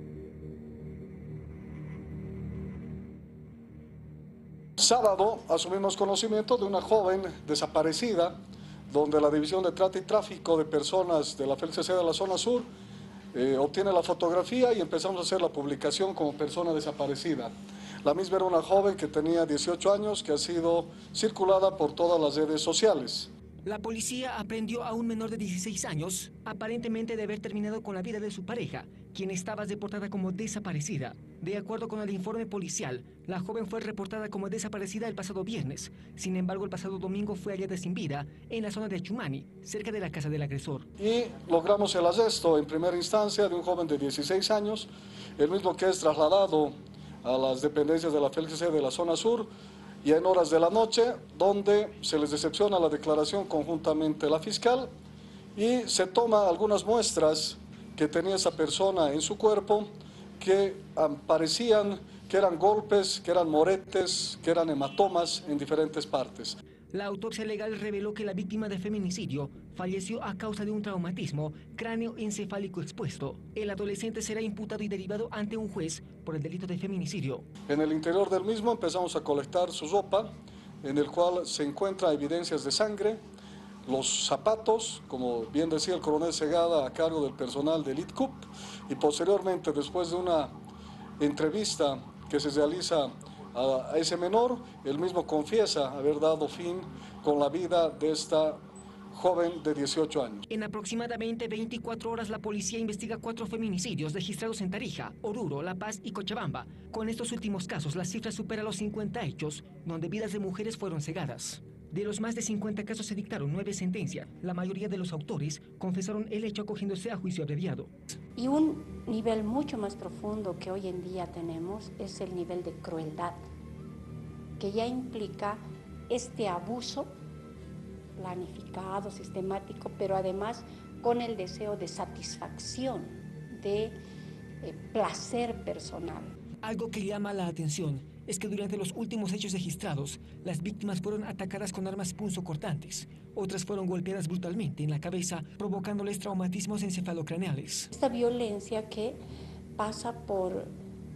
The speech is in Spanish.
Sábado asumimos conocimiento de una joven desaparecida, donde la División de Trata y Tráfico de Personas de la FLCC de la zona sur eh, obtiene la fotografía y empezamos a hacer la publicación como persona desaparecida. La misma era una joven que tenía 18 años que ha sido circulada por todas las redes sociales. La policía aprendió a un menor de 16 años, aparentemente de haber terminado con la vida de su pareja, quien estaba deportada como desaparecida. De acuerdo con el informe policial, la joven fue reportada como desaparecida el pasado viernes. Sin embargo, el pasado domingo fue hallada sin vida en la zona de Chumani, cerca de la casa del agresor. Y logramos el arresto en primera instancia de un joven de 16 años, el mismo que es trasladado a las dependencias de la FLCC de la zona sur, y en horas de la noche, donde se les decepciona la declaración conjuntamente la fiscal y se toma algunas muestras que tenía esa persona en su cuerpo que parecían que eran golpes, que eran moretes, que eran hematomas en diferentes partes. La autopsia legal reveló que la víctima de feminicidio falleció a causa de un traumatismo cráneoencefálico expuesto. El adolescente será imputado y derivado ante un juez por el delito de feminicidio. En el interior del mismo empezamos a colectar su ropa, en el cual se encuentran evidencias de sangre, los zapatos, como bien decía el coronel Segada, a cargo del personal del ITCUP, y posteriormente, después de una entrevista que se realiza a, ese menor, él mismo confiesa haber dado fin con la vida de esta joven de 18 años. En aproximadamente 24 horas la policía investiga cuatro feminicidios registrados en Tarija, Oruro, La Paz y Cochabamba. Con estos últimos casos la cifra supera los 50 hechos donde vidas de mujeres fueron cegadas. De los más de 50 casos se dictaron nueve sentencias. La mayoría de los autores confesaron el hecho acogiéndose a juicio abreviado. Y un nivel mucho más profundo que hoy en día tenemos es el nivel de crueldad, que ya implica este abuso planificado, sistemático, pero además con el deseo de satisfacción, de eh, placer personal. Algo que llama la atención es que durante los últimos hechos registrados, las víctimas fueron atacadas con armas punzocortantes. Otras fueron golpeadas brutalmente en la cabeza, provocándoles traumatismos encefalocraneales. Esta violencia que pasa por